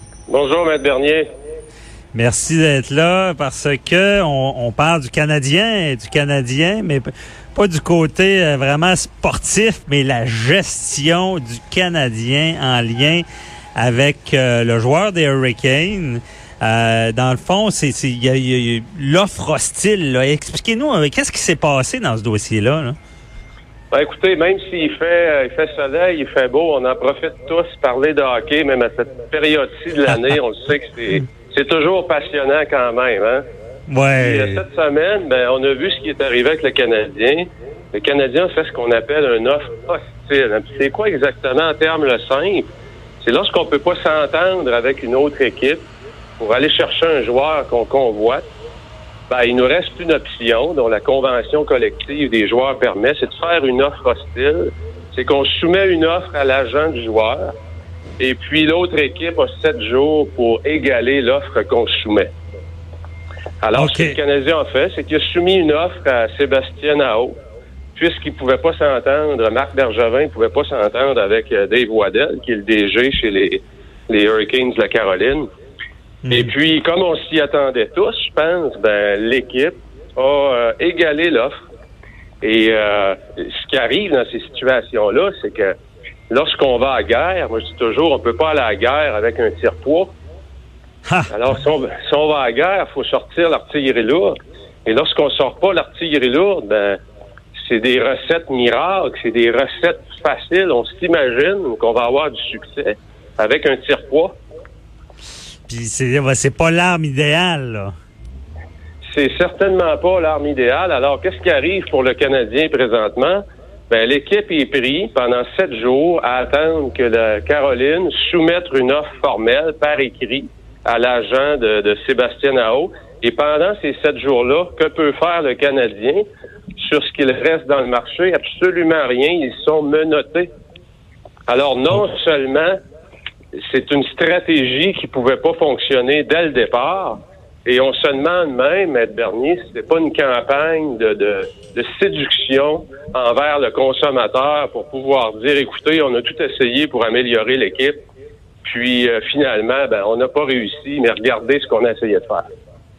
Bonjour, Maître Bernier. Merci d'être là parce que on, parle du Canadien, du Canadien, mais pas du côté euh, vraiment sportif, mais la gestion du Canadien en lien avec euh, le joueur des Hurricanes. dans le fond, c'est il y a, l'offre hostile. Expliquez-nous qu'est-ce qui s'est passé dans ce dossier-là. là? Ben, écoutez, même s'il fait, euh, il fait soleil, il fait beau, on en profite tous parler de hockey, même à cette période-ci de l'année. on sait que c'est, toujours passionnant quand même. Hein? Ouais. Euh, cette semaine, ben, on a vu ce qui est arrivé avec le Canadien. Le Canadien fait ce qu'on appelle un offre hostile. C'est quoi exactement en termes le simple? C'est lorsqu'on peut pas s'entendre avec une autre équipe pour aller chercher un joueur qu'on convoite ben, il nous reste une option dont la convention collective des joueurs permet, c'est de faire une offre hostile. C'est qu'on soumet une offre à l'agent du joueur et puis l'autre équipe a sept jours pour égaler l'offre qu'on soumet. Alors, ce que le Canadien a fait, c'est qu'il a soumis une offre à Sébastien Nao, puisqu'il ne pouvait pas s'entendre, Marc Bergevin ne pouvait pas s'entendre avec euh, Dave Waddell, qui est le DG chez les, les Hurricanes de la Caroline. Et hmm. puis, comme on s'y attendait tous, je pense, ben, l'équipe a euh, égalé l'offre. Et euh, ce qui arrive dans ces situations-là, c'est que lorsqu'on va à guerre, moi je dis toujours, on peut pas aller à la guerre avec un tire-poids. Alors, si on, va à guerre, il faut sortir l'artillerie lourde. Et lorsqu'on sort pas l'artillerie lourde, ben, c'est des recettes miracles, c'est des recettes faciles. On s'imagine qu'on va avoir du succès avec un tire-poids. Puis c'est pas l'arme idéale, là. C'est certainement pas l'arme idéale. Alors, qu'est-ce qui arrive pour le Canadien présentement? Ben, l'équipe est prise pendant sept jours à attendre que la Caroline soumette une offre formelle par écrit à l'agent de, de Sébastien Nao. Et pendant ces sept jours-là, que peut faire le Canadien sur ce qu'il reste dans le marché? Absolument rien. Ils sont menottés. Alors, non seulement c'est une stratégie qui pouvait pas fonctionner dès le départ. Et on se demande même, M. Bernier, si c'était pas une campagne de, de, de, séduction envers le consommateur pour pouvoir dire, écoutez, on a tout essayé pour améliorer l'équipe, puis euh, finalement, ben, on n'a pas réussi, mais regardez ce qu'on a essayé de faire.